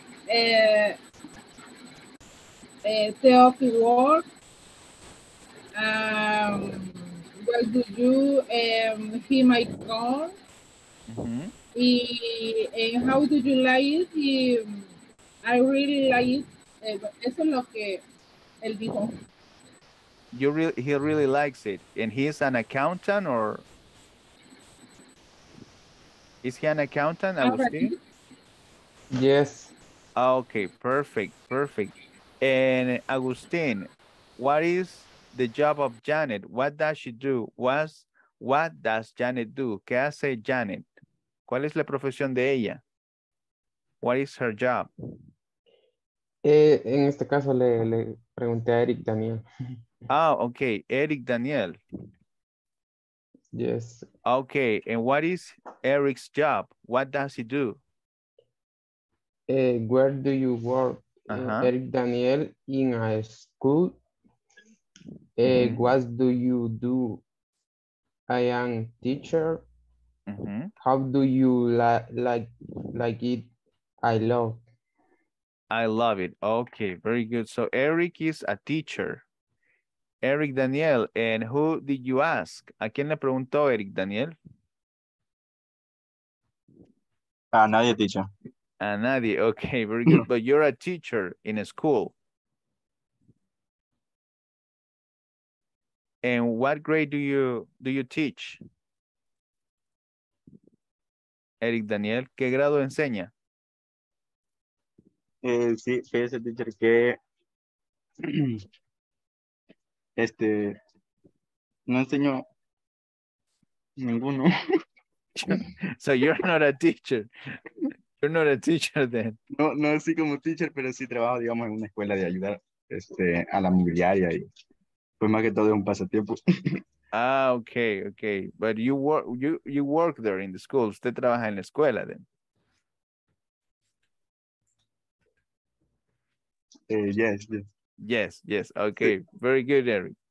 uh, uh, the office work. Um, where do you um, he my car? Mhm. Y, and how do you like it? Y, I really like it. Eh, eso es lo que él dijo. you really he really likes it, and he's an accountant or is he an accountant, Agustin? Yes. Okay, perfect, perfect. And Agustin, what is the job of Janet? What does she do? What's, what does Janet do? ¿Qué hace Janet? ¿Cuál es la profesión de ella? What is her job? Eh, en este caso le, le pregunté a Eric Daniel. Ah, okay, Eric Daniel. Yes. Okay, and what is Eric's job? What does he do? Eh, where do you work? Eh, Ajá. Eric Daniel in a school. Eh, Mhm. What do you do? I am teacher. Mhm. How do you li like like it? I love. I love it. Okay, very good. So Eric is a teacher. Eric Daniel, and who did you ask? ¿A quién le preguntó Eric Daniel? A nadie, teacher. A nadie. Okay, very good. But you're a teacher in a school. And what grade do you do you teach? Eric Daniel, ¿qué grado enseña? Eh, sí, fíjese, teacher, que este no enseño ninguno. So you're not a teacher. You're not a teacher then. No, no así como teacher, pero sí trabajo, digamos, en una escuela de ayudar este, a la mobiliaria y pues más que todo es un pasatiempo. Ah, okay, okay. But you work you you work there in the school. Usted trabaja en la escuela then. Eh, yes, yes. Yes, yes. Okay, very good, Eric.